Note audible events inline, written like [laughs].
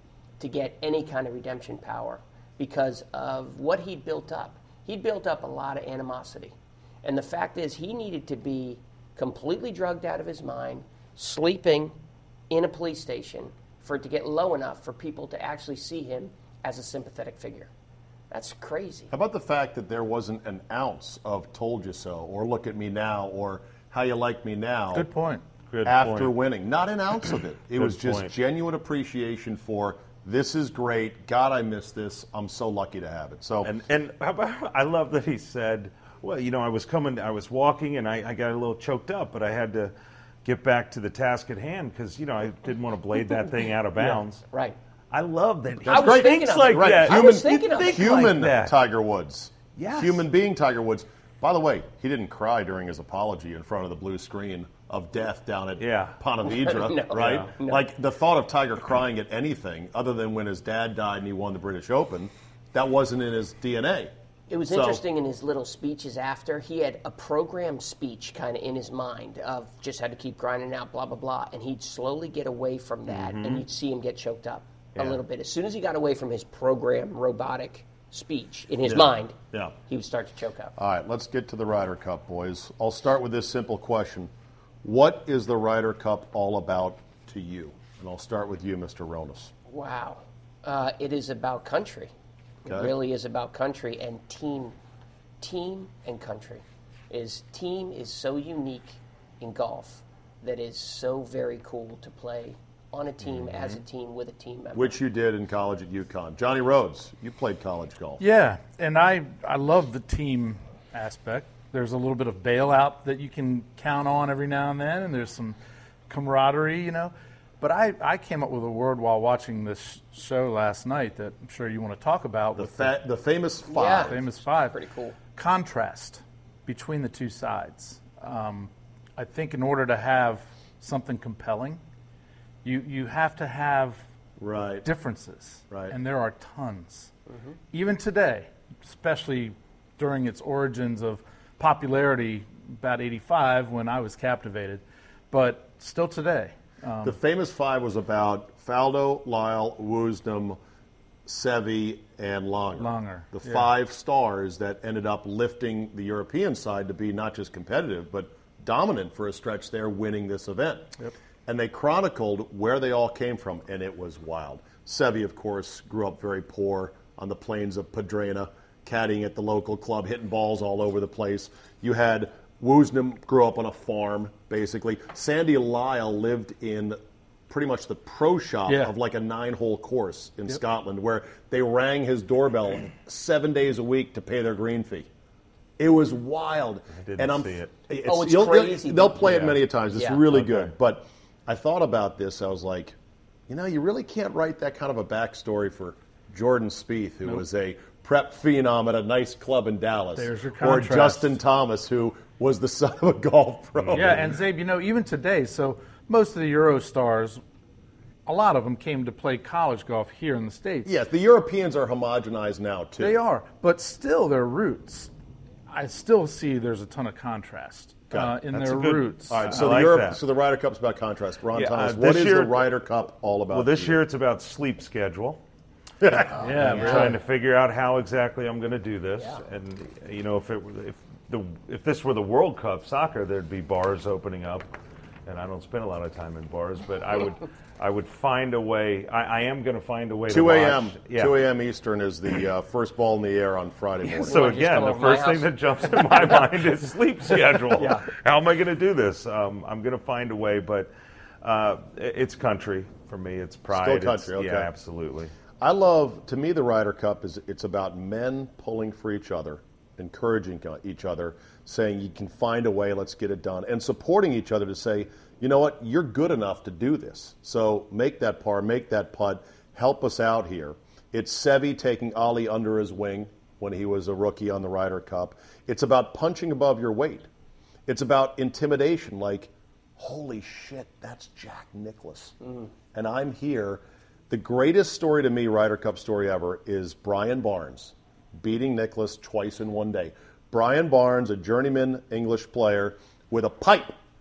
to get any kind of redemption power because of what he'd built up. He'd built up a lot of animosity. And the fact is, he needed to be completely drugged out of his mind, sleeping in a police station for it to get low enough for people to actually see him as a sympathetic figure. That's crazy. How about the fact that there wasn't an ounce of told you so, or look at me now, or how you like me now? Good point. Good after point. winning. Not an ounce of it. It was just point. genuine appreciation for this is great. God, I miss this. I'm so lucky to have it. So And and [laughs] how about- I love that he said, "Well, you know, I was coming, I was walking, and I, I got a little choked up, but I had to get back to the task at hand because you know I didn't want to blade that [laughs] thing out of bounds." Right. I love that. That's he great. thinks Thinking of like it, right, that. human, was thinking of it. like human that. Tiger Woods. Yes. Human being Tiger Woods. By the way, he didn't cry during his apology in front of the blue screen of death down at Yeah. Pontevedra, [laughs] No. right? No. Like the thought of Tiger crying at anything other than when his dad died and he won the British Open, that wasn't in his DNA. It was So- interesting in his little speeches after. He had a programmed speech kind of in his mind of just had to keep grinding out, blah, blah, blah. And he'd slowly get away Mm-hmm. from that, and you'd see him get choked up a little bit. As soon as he got away from his program robotic speech in his mind, Yeah. he would start to choke up. All right, let's get to the Ryder Cup, boys. I'll start with this simple question. What is the Ryder Cup all about to you? And I'll start with you, Mr. Ronas. Wow. Uh, it is about country. It Okay. really is about country and team. Team and country. Is team is so unique in golf that is so very cool to play on a team as a team with a team member. Which you did in college at UConn. Johnny Rhodes, you played college golf. Yeah, and I I love the team aspect. There's a little bit of bailout that you can count on every now and then, and there's some camaraderie, you know. But I, I came up with a word while watching this show last night that I'm sure you want to talk about The, with fa- the famous Yeah. five. famous five. Pretty cool. Contrast between the two sides. Um, I think in order to have something compelling, you you have to have Right. differences. Right. And there are tons. Mm-hmm. Even today, especially during its origins of popularity about 85 when I was captivated, but still today. Uh, The famous five was about Faldo, Lyle, Woosdom, Sevi, and Longer. Langer, The yeah. five stars that ended up lifting the European side to be not just competitive, but dominant for a stretch there, winning this event. And they chronicled where they all came from, and it was wild. Sevi, of course, grew up very poor on the plains of Padrena, caddying at the local club, hitting balls all over the place. You had Woosnam grew up on a farm, basically. Sandy Lyle lived in pretty much the pro shop Yeah. of like a nine hole course in Scotland where they rang his doorbell seven days a week to pay their green fee. It was wild. didn't and I'm, see it. Oh, it's you'll- you'll- crazy. They'll play it Yeah. many a times. It's Yeah. really Okay. good. But I thought about this. I was like, you know, you really can't write that kind of a backstory for Jordan Spieth, who was a prep phenom at a nice club in Dallas, There's your or contrast. Justin Thomas, who was the [laughs] son of a golf pro. yeah, and Zabe, you know, even today, so most of the Eurostars, a lot of them came to play college golf here in the States. Yes, the Europeans are homogenized now too. They are, but still their roots. I still see there's a ton of contrast uh, in That's their a good- roots. all right, So I the like Europe, that. so the Ryder Cup's about contrast. Ron Yeah, Thomas, uh, what this is year- the Ryder Cup all about? Well, this to you? year it's about sleep schedule. yeah, I'm trying to figure out how exactly I'm going to do this. And you know, if it were, if the if this were the World Cup soccer, there'd be bars opening up, and I don't spend a lot of time in bars, but I would I would find a way. I, I am going to find a way. to two watch- a.m. Yeah. Two a.m. Eastern is the uh, first ball in the air on Friday morning. So Why don't you just again, come the over to my first thing house? that jumps in [laughs] my mind is sleep schedule. How am I going to do this? Um, I'm going to find a way, but uh, it- it's country for me. It's pride. It's- country, Yeah, okay. absolutely. I love to me the Ryder Cup is it's about men pulling for each other, encouraging e, each other, saying you can find a way, let's get it done, and supporting each other to say, you know what, you're good enough to do this. So make that par, make that putt, help us out here. It's Sevi taking Ali under his wing when he was a rookie on the Ryder Cup. It's about punching above your weight. It's about intimidation, like, holy shit, that's Jack Nicholas. Mm-hmm. And I'm here. The greatest story to me, Ryder Cup story ever, is Brian Barnes beating Nicholas twice in one day. Brian Barnes, a journeyman English player with a pipe.